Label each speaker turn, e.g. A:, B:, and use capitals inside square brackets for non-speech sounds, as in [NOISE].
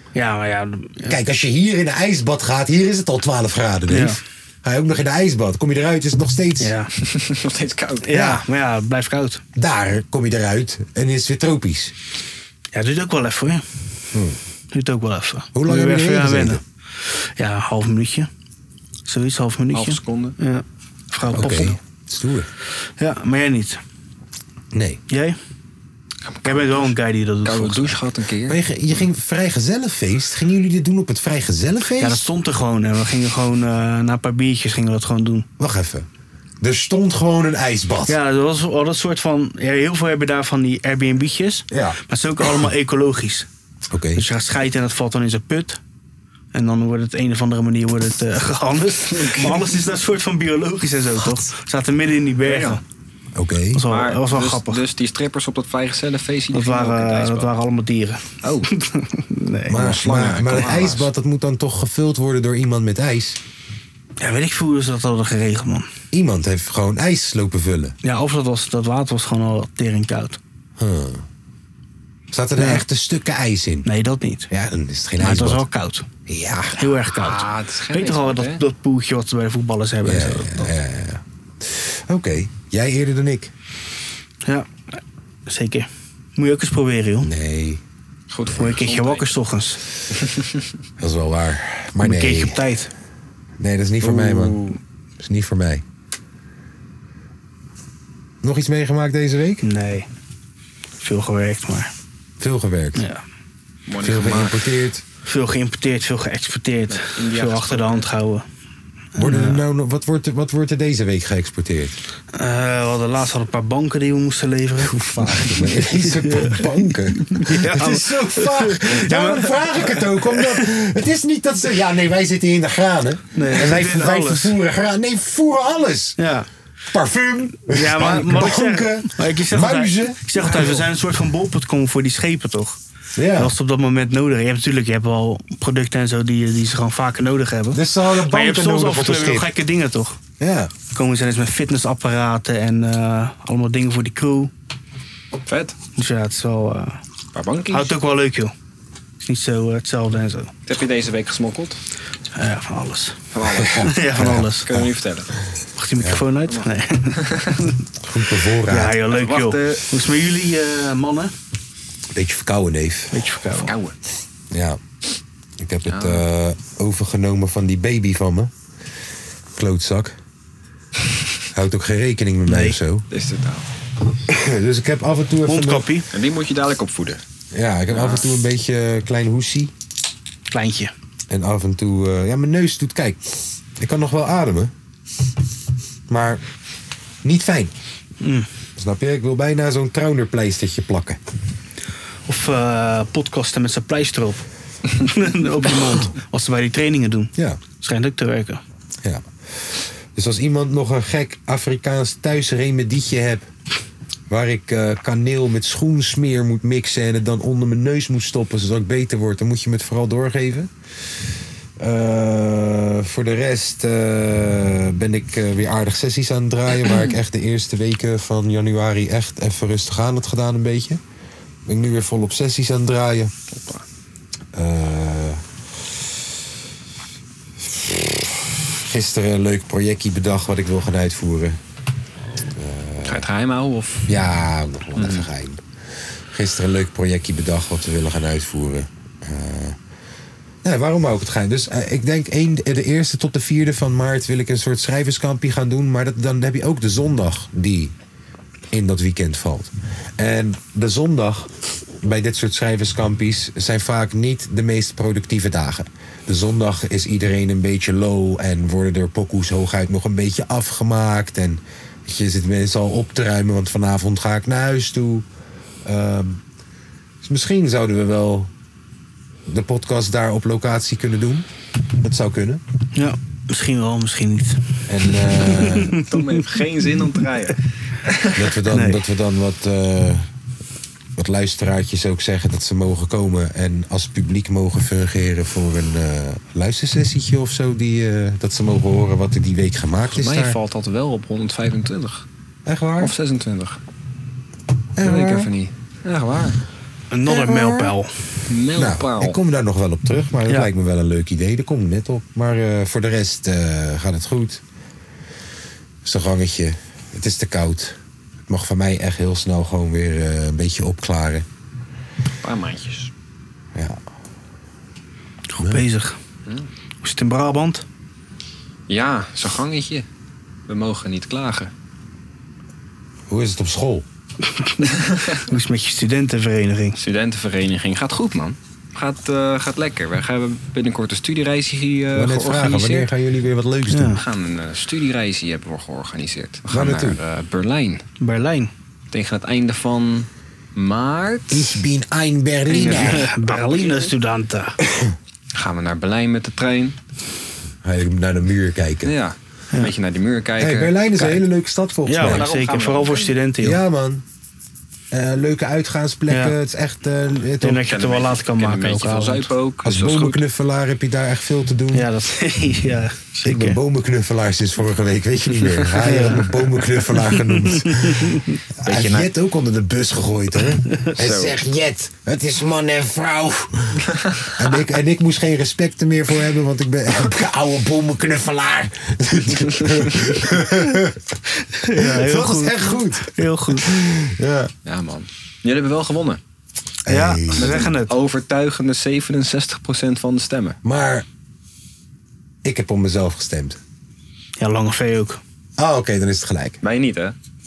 A: Ja, maar ja. d-
B: Kijk, als je hier in een ijsbad gaat, hier is het al 12 graden, neef. Ga je ook nog in de ijsbad. Kom je eruit, is het nog steeds...
A: Ja,
C: [LAUGHS] Nog steeds koud.
A: ja, maar ja, het blijft koud.
B: Daar kom je eruit en is het weer tropisch.
A: Ja, het duurt ook wel even, hoor. Duurt ook wel even.
B: Hmm. Hoe lang
A: Moet
B: hebben
A: weer
B: jullie
A: even aan
B: erin
A: wennen. Ja, een half minuutje. Zoiets, half minuutje.
C: Half seconde.
A: Ja. Vrouw
B: Oké,
A: poppen.
B: stoer.
A: Ja, maar jij niet.
B: Nee.
A: Jij? Jij bent wel een guy die dat doet.
C: Koude
A: volgens mij.
C: douche gehad een keer.
B: Maar je, ge- je ging vrijgezellenfeest. Gingen jullie dit doen op het vrijgezellenfeest?
A: Ja, dat stond er gewoon. En we gingen gewoon, eh, na een paar biertjes gingen we dat gewoon doen.
B: Wacht even. Er stond gewoon een ijsbad.
A: Ja, dat was al dat soort van... Ja, heel veel hebben daar van die Airbnb'tjes.
B: Ja.
A: Maar het is ook [CLEARS THROAT] allemaal ecologisch.
B: Oké.
A: Dus je gaat scheiden en dat valt dan in zijn put. En dan wordt het een of andere manier wordt het, eh, [LAUGHS] gehandeld. Maar alles is dat soort van biologisch en zo, toch? We zaten midden in die bergen.
C: Ja.
B: Oké.
A: Dat was wel,
C: Maar
A: dat was wel
C: dus,
A: grappig.
C: Dus die strippers op dat vrijgezellenfeestje... die
A: dat,
C: gingen ook in het
A: waren, dat
C: ijsbad.
A: waren allemaal dieren.
C: Oh,
A: [LAUGHS] Nee.
B: Maar,
C: slangen,
B: maar, maar een
C: koala's.
B: ijsbad, dat moet dan toch gevuld worden door iemand met ijs?
A: Ja, weet ik veel hoe ze dat hadden geregeld, man.
B: Iemand heeft gewoon ijs lopen vullen.
A: Ja, of dat, was, dat water was gewoon al tering koud.
B: Huh. Zaten er echte stukken ijs in?
A: Nee, dat niet.
B: Ja, dan is het geen
A: Maar het
B: ijsbad.
A: was wel koud.
B: Ja.
A: Heel erg koud.
C: Ah, het is geen
A: weet je toch al
C: ijsbad,
A: dat,
C: hè?
A: dat poeltje wat ze bij de voetballers hebben?
B: Ja,
A: en
B: ja,
A: zo? Dat-
B: ja, ja, ja. Oké, jij eerder dan ik.
A: ja, zeker. Moet je ook eens proberen, joh.
B: Nee,
C: goed voor
A: Word je een
C: je
A: keertje
C: gezondheid.
A: wakker 's ochtends.
B: dat is wel waar. Maar
A: Een keertje
B: nee,
A: op tijd.
B: nee dat is niet voor mij, man. Dat is niet voor mij. Nog iets meegemaakt deze week?
A: Nee. Veel gewerkt, maar.
B: Veel gewerkt,
A: Ja.
C: Mooi
B: veel
C: gemaakt.
B: geïmporteerd.
A: Veel geïmporteerd, veel geëxporteerd.
C: India
A: veel achter de hand gehouden.
B: Worden er nou, nog- wat, wordt er, wat wordt er deze week geëxporteerd?
A: Eh, we hadden laatst al een paar banken die we moesten leveren. Hoe
B: Vaag, jongen. Deze banken. het is zo vaag. Daarom vraag ik het ook. Omdat het is niet dat ze... Ja, nee, wij zitten in de granen.
A: Nee,
B: en
A: we
B: wij,
A: willen
B: wij
A: alles.
B: vervoeren granen. Nee, we vervoeren alles.
A: [LAUGHS] Ja.
B: Parfum.
A: Ja, maar, maar ik zeg,
B: banken,
A: maar ik zeg
B: muizen.
A: altijd, ik zeg altijd, we zijn een soort van bol.com voor die schepen, toch?
B: Ja.
A: Dat is op dat moment nodig. Je hebt natuurlijk je hebt wel producten en zo die, die ze gewoon vaker nodig hebben.
B: Dus ze hadden
A: maar je hebt
B: banken
A: soms
B: nodig
A: af en
B: op
A: toe
B: het
A: wel
B: schip.
A: gekke dingen, toch?
B: Ja.
A: Dan komen ze eens met fitnessapparaten en eh, allemaal dingen voor die crew.
C: Vet.
A: Dus ja, het is wel... eh,
C: Een paar bankjes.
A: houdt het ook wel leuk, joh. Het is niet zo eh, hetzelfde en zo.
C: Wat heb je deze week gesmokkeld?
A: Ja, ja, van alles.
C: Van alles.
A: [LAUGHS] Ja, van alles.
C: Kun je niet vertellen.
A: Mag die microfoon uit? Nee.
B: Goed bevoorraad.
A: Ja, joh, leuk
C: Wacht,
A: joh.
C: eh.
A: Hoe is het met jullie eh, mannen?
B: Beetje verkouden, Dave.
A: Beetje verkouden.
C: Kouwen.
B: Ja. Ik heb het eh, overgenomen van die baby van me. Klootzak. Houdt ook geen rekening met mij
A: Nee.
B: of zo.
C: Is dit nou?
B: [LAUGHS] Dus ik heb af en toe even...
A: Mondkapje.
C: En die moet je dadelijk opvoeden.
B: Ja, ik heb af en toe een beetje eh, klein hoesie.
A: Kleintje.
B: En af en toe... eh, ja, mijn neus doet... Kijk, ik kan nog wel ademen. Maar niet fijn. Mm. Snap je? Ik wil bijna zo'n trouwnerpleistertje plakken.
A: Of eh, podcasten met zijn pleister op. [LAUGHS] op je mond. Als ze bij die trainingen doen.
B: Ja,
A: Schijnt ook te werken.
B: ja. Dus als iemand nog een gek Afrikaans thuisremedietje hebt... waar ik eh, kaneel met schoensmeer moet mixen... en het dan onder mijn neus moet stoppen zodat ik beter word... dan moet je me het vooral doorgeven. Eh, voor de rest eh, ben ik eh, weer aardig sessies aan het draaien... waar ik echt de eerste weken van januari echt even rustig aan had gedaan een beetje. Ben ik nu weer volop sessies aan het draaien. Eh, gisteren een leuk projectje bedacht wat ik wil gaan uitvoeren.
C: Ga je het geheim houden
A: [LAUGHS]
C: of?
B: Ja, nog wel even geheim. Gisteren een leuk projectje bedacht wat we willen gaan uitvoeren. Eh, nee, waarom ook het geheim? Dus eh, ik denk één, de eerste tot de vierde van maart wil ik een soort schrijverskampje gaan doen. Maar dat, dan heb je ook de zondag die in dat weekend valt. En de zondag bij dit soort schrijverskampies zijn vaak niet de meest productieve dagen. De zondag is iedereen een beetje low en worden er pokoes hooguit nog een beetje afgemaakt. En weet je zit mensen al op te ruimen, want vanavond ga ik naar huis toe. Ehm, dus misschien zouden we wel de podcast daar op locatie kunnen doen. Dat zou kunnen.
A: Ja, misschien wel, misschien niet.
B: En eh,
C: Tom heeft geen zin om te rijden.
B: Dat we dan,
A: Nee.
B: dat we dan wat, eh, wat luisteraartjes ook zeggen dat ze mogen komen. En als publiek mogen fungeren voor een eh luistersessietje of zo. Die, eh, dat ze mogen horen wat er die week gemaakt is
C: Volgens mij
B: daar.
C: valt dat wel op 125
B: Echt waar?
C: of 26.
B: Echt
C: Dat weet ik
B: waar?
C: even niet. Echt waar.
A: Een andere mijlpaal.
C: Mijlpaal.
B: Nou, ik kom daar nog wel op terug, maar dat
A: Ja.
B: lijkt me wel een leuk idee. Daar kom ik net op. Maar eh, voor de rest eh, gaat het goed. Het is een gangetje. Het is te koud. Het mag van mij echt heel snel gewoon weer eh, een beetje opklaren.
C: Een paar maandjes.
B: Ja.
A: Goed bezig. Hoe is het in Brabant?
C: Ja, zo'n gangetje. We mogen niet klagen.
B: Hoe is het op school?
A: Hoe is het met je studentenvereniging?
C: Studentenvereniging gaat goed, man. Gaat, eh, gaat lekker. We hebben binnenkort een studiereisje
B: Ik
C: eh,
B: wou net vragen, wanneer
C: georganiseerd.
B: gaan jullie weer wat leuks
A: Ja.
B: doen?
C: We gaan een eh, studiereisje hebben we georganiseerd. We
B: Waar
C: gaan naar
B: naartoe?
C: eh, Berlijn.
A: Berlijn.
C: Tegen het einde van maart
B: Ik ben een Berliner.
A: Berliner studenten.
C: gaan we naar Berlijn met de trein.
B: Hij moet naar de muur kijken.
C: Ja, een beetje naar die muur kijken.
B: Hey, Berlijn is een
C: Kijk,
B: hele leuke stad volgens
A: Ja,
B: mij.
C: daarom gaan
A: zeker.
C: we
A: Vooral
C: ook.
A: voor studenten, joh.
B: Ja, man. Eh, leuke uitgaansplekken.
A: Ja.
B: Het is echt... eh,
A: Ik
B: het
A: denk dat je het er wel laat kan
C: en
A: maken.
C: Een
A: elke
C: beetje van
A: avond.
C: zuipen ook.
B: als
C: dus dat is goed.
B: bomenknuffelaar heb je daar echt veel te doen.
A: Ja, dat, ja
B: ik ben
A: zeker.
B: bomenknuffelaar sinds vorige week, weet je niet meer.
A: [LAUGHS]
B: Hij heeft me bomenknuffelaar genoemd. Hij heeft
C: naar-
B: Jet ook onder de bus gegooid,
A: [LAUGHS]
B: hoor. Hij zegt, Jet, het is man en vrouw. en, ik, en ik moest geen respect er meer voor hebben, want ik ben [LAUGHS] een oude bomenknuffelaar.
A: [LAUGHS] Ja, heel
B: Dat
A: goed.
B: is echt goed.
A: Heel goed.
B: Ja.
C: Ja, man. Jullie hebben wel gewonnen.
A: Ja,
B: Hey.
A: ze zeggen het.
C: Overtuigende 67% van de stemmen.
B: Maar ik heb op mezelf gestemd.
A: Ja, Lange V ook.
B: Ah, oké, dan is het gelijk.
C: Wij niet, hè? Nee,